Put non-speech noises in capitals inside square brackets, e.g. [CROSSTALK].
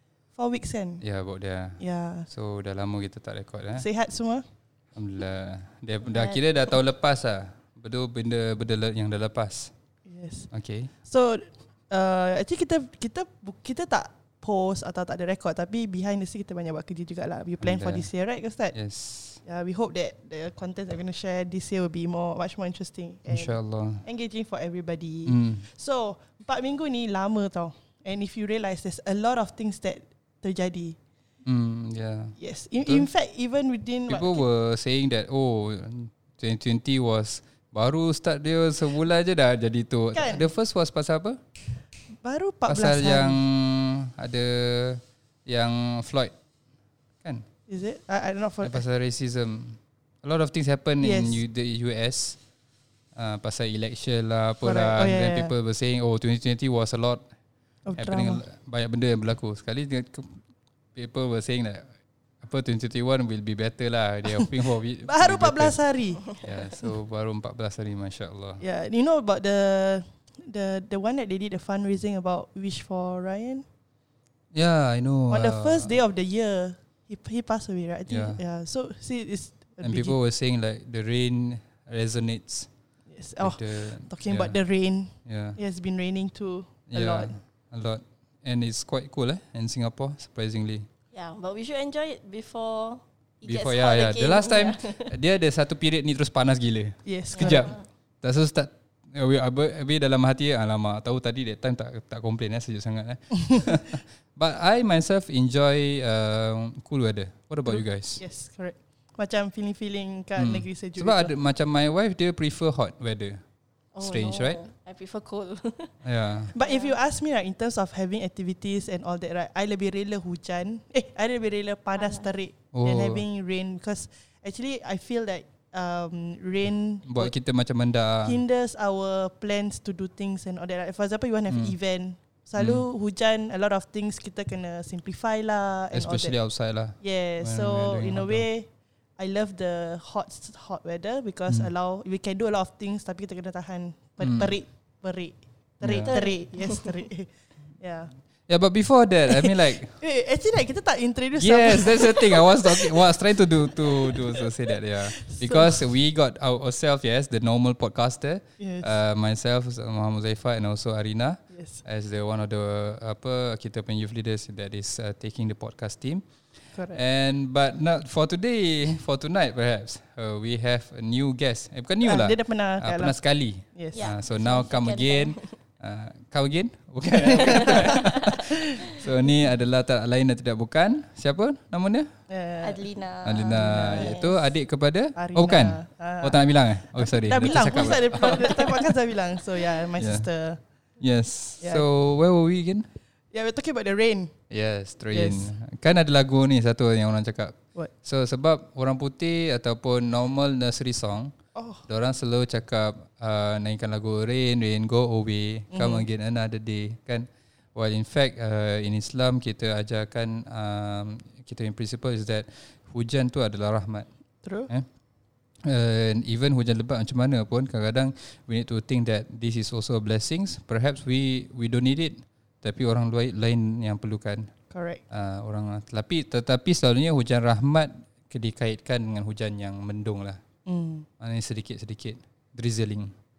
four weeks kan. Ya, yeah, about dia. Ya. So dah lama kita tak rekod eh. Sihat semua? Alhamdulillah. Dia dah kira dah tahun lepas lah. Betul benda benda le- yang dah lepas. Yes. Okay. So uh, actually kita kita bu- kita tak post atau tak ada record tapi behind the scene kita banyak buat kerja jugalah. We plan for Alhamdulillah. this year right Ustaz? Yeah. Yes. Uh, we hope that the content that we're going to share this year will be more much more interesting and InsyaAllah. engaging for everybody. Hmm. So, empat minggu ni lama tau. And if you realise there's a lot of things that terjadi. Hmm, yeah. Yes. In, Betul. in fact, even within what, People were saying that oh 2020 was baru start dia sebulan je dah jadi tu. Kan? The first was pasal apa? baru 14 pasal hari. yang ada yang Floyd kan? Is it? I, I don't know. For, Yang Eh, pasal racism. A lot of things happen Yes. in U, the US. Uh, pasal election lah apa Correct. lah Oh, yeah, then yeah. people were saying oh 2020 was a lot of happening drama. banyak benda yang berlaku sekali dia- people were saying that apa 2021 will be better lah they are hoping [LAUGHS] for it Baru to be better. 14 [LAUGHS] hari. Yeah, so baru 14 hari masya-Allah. Yeah. You know about the the the one that they did the fundraising about wish for Ryan Yeah, I know. on the uh, first day of the year he he passed away right I think yeah, Yeah. so see it's a and big- people were saying like the rain resonates. yes. with oh the, talking yeah, about the rain yeah, it has been raining too a yeah, lot a lot, and it's quite cool eh in Singapore surprisingly. Yeah, but we should enjoy it before it Before gets yeah hot yeah, again. the last [LAUGHS] [LAUGHS] time Yeah. dia ada satu period ni terus panas gila. yes Sekejap. Ah. Tak so start eh, Abi, abi dalam hati alamak tahu tadi that time tak tak complain eh sejuk [LAUGHS] sangat eh. But I myself enjoy um, cool weather. What about you guys? Yes, correct. Macam feeling-feeling kat hmm. negeri sejuk. Sebab tu. ada macam my wife dia prefer hot weather. Oh, Strange, no. right? I prefer [LAUGHS] cold. Yeah. But if you ask me right, in terms of having activities and all that right, I lebih rela hujan. Eh, I lebih rela panas terik oh. than Oh. having rain because actually I feel that um, rain Buat kita ah. macam menda. hinders our plans to do things and all that. Like, for example, you want to have Hmm. event. Selalu hujan, a lot of things kita kena simplify lah and Especially all that. outside lah. Yeah, when so we're in doing a outdoor. way, I love the hot hot weather because Hmm. allow we can do a lot of things tapi kita kena tahan per, Hmm. terik terik terik Yeah. terik yes terik [LAUGHS] yeah Yeah, but before that, I mean like Wait, actually like, kita tak introduce yes, that's the thing I was talking. was trying to do to do to say that yeah, because we got our- ourselves yes, the normal podcaster, [LAUGHS] Yes. uh, myself Muhammad Zaifa and also Arina yes as the one of the apa kita punya youth leaders that is uh, taking the podcast team. eh, correct And but not for today, for tonight perhaps uh, we have a new guest. Eh, bukan new Ah, lah. dia dah pernah Ah, kat lah. pernah sekali. yes Ah, Yeah. so now So, come second again. [LAUGHS] Uh, come again? Bukan. [LAUGHS] so ni adalah tak lain dan tidak bukan. Siapa nama dia? yeah. Adelina. Alina. Iaitu adik kepada? Eh, Oh Ah, Arina. bukan. Ah. Oh tak nak bilang eh? Oh sorry. dah bilang tercakap pun pula. kan, saya dah podcast dah bilang so yeah my Yeah. sister Yes. Yeah. So where were we again? yeah we're talking about the rain Yes, train. Yes. Kan ada lagu ni satu yang orang cakap. what So sebab orang putih ataupun normal nursery song, oh Diorang selalu cakap uh, naikkan lagu Rain, Rain, Go Away, Come Mhm. Again Another Day kan. While in fact uh, in Islam kita ajarkan um, kita in principle is that hujan tu adalah rahmat. true Eh? And even hujan lebat macam mana pun kadang-kadang we need to think that this is also a blessings. Perhaps we we don't need it tapi orang lain lain yang perlukan correct uh, orang tapi tetapi selalunya hujan rahmat dikaitkan dengan hujan yang mendung lah mm. ini sedikit-sedikit drizzling.